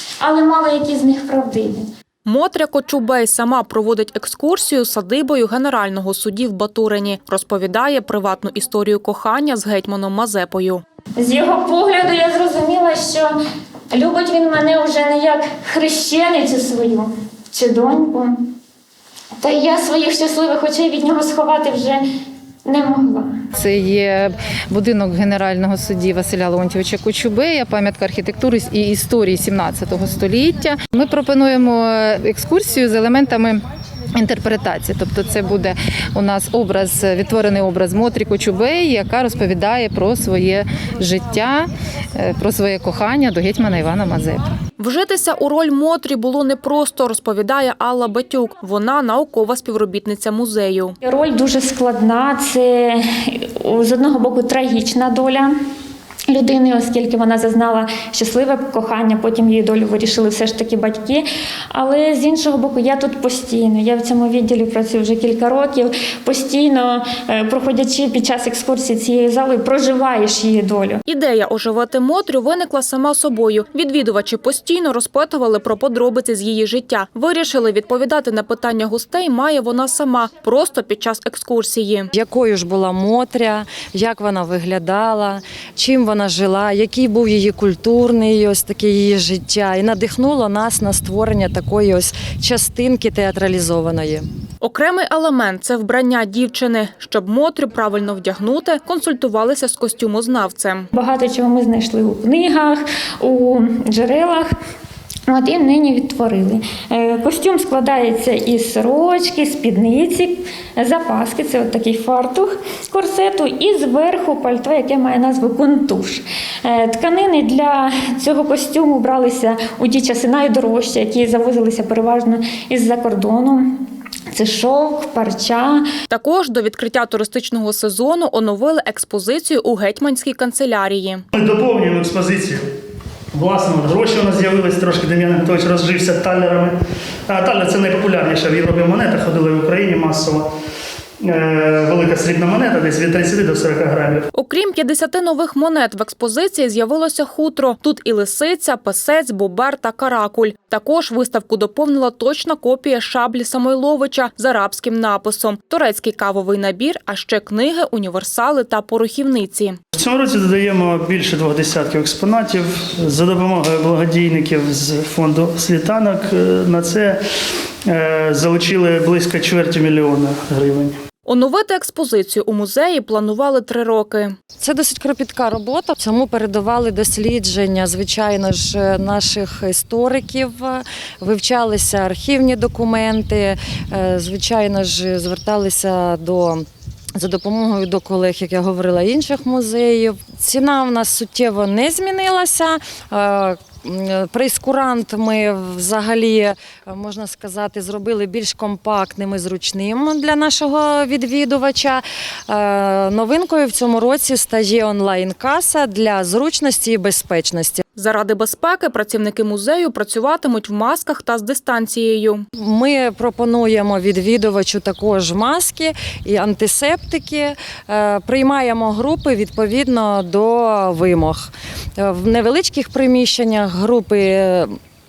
але мало які з них правдиві. Мотря Кочубей сама проводить екскурсію садибою генерального судді в Батурині. Розповідає приватну історію кохання з гетьманом Мазепою. З його погляду я зрозуміла, що любить він мене вже не як хрещеницю свою чи доньку. Та я своїх щасливих очей від нього сховати вже не могла. Це є будинок генерального судді Василя Леонтьовича Кочубея, пам'ятка архітектури і історії 17 століття. Ми пропонуємо екскурсію з елементами. Інтерпретації, тобто це буде у нас образ, відтворений образ Мотрі Кочубей, яка розповідає про своє життя, е, про своє кохання до гетьмана Івана Мазепи. Вжитися у роль Мотрі було непросто, розповідає Алла Батюк. Вона наукова співробітниця музею. Роль дуже складна. Це з одного боку трагічна доля. Людини, оскільки вона зазнала щасливе кохання, потім її долю вирішили все ж таки батьки. Але з іншого боку, я тут постійно. Я в цьому відділі працюю вже кілька років. Постійно е, проходячи під час екскурсії цією залою, проживаєш її долю. Ідея оживити Мотрю виникла сама собою. Відвідувачі постійно розпитували про подробиці з її життя. Вирішили відповідати на питання гостей має вона сама, просто під час екскурсії. якою ж була Мотря, як вона виглядала, чим вона жила, який був її культурний ось таке її життя, і надихнуло нас на створення такої ось частинки театралізованої. Окремий елемент це вбрання дівчини. Щоб Мотрю правильно вдягнути, консультувалися з костюмознавцем. Багато чого ми знайшли у книгах, у джерелах. От і нині відтворили. Е, Костюм складається із сорочки, спідниці, запаски, це от такий фартух корсету, і зверху пальто, яке має назву кунтуш. Е, Тканини для цього костюму бралися у ті часи найдорожчі, які завозилися переважно із-за кордону. Це шовк, парча, Також до відкриття туристичного сезону оновили експозицію у гетьманській канцелярії. Ми доповнюємо експозицію. Власне, гроші у нас з'явились трошки, Дем'ян Анатолійович розжився талерами. Талер це найпопулярніша в Європі монета, ходила в Україні масово. Е, велика срібна монета, десь від 30 до 40 грамів. Окрім 50 нових монет в експозиції з'явилося хутро. Тут і лисиця, песець, бобер та каракуль. Також виставку доповнила точна копія шаблі Самойловича з арабським написом, турецький кавовий набір, а ще книги, універсали та порохівниці. В цьому році додаємо більше двох десятків експонатів за допомогою благодійників з фонду світанок. е, На це залучили близько чверті мільйона гривень. Оновити експозицію у музеї планували три роки. Це досить кропітка робота. Цьому передавали дослідження, звичайно ж, наших істориків, вивчалися архівні документи, е, звичайно ж, зверталися до. За допомогою до колег, як я говорила, інших музеїв. Ціна в нас суттєво не змінилася. Прейскурант ми взагалі, е, можна сказати, зробили більш компактним і зручним для нашого відвідувача. Е, Новинкою в цьому році стає онлайн-каса для зручності і безпечності. Заради безпеки працівники музею працюватимуть в масках та з дистанцією. Ми пропонуємо відвідувачу також маски і антисептики. Е, Приймаємо групи відповідно до вимог. Е, В невеличких приміщеннях групи. е,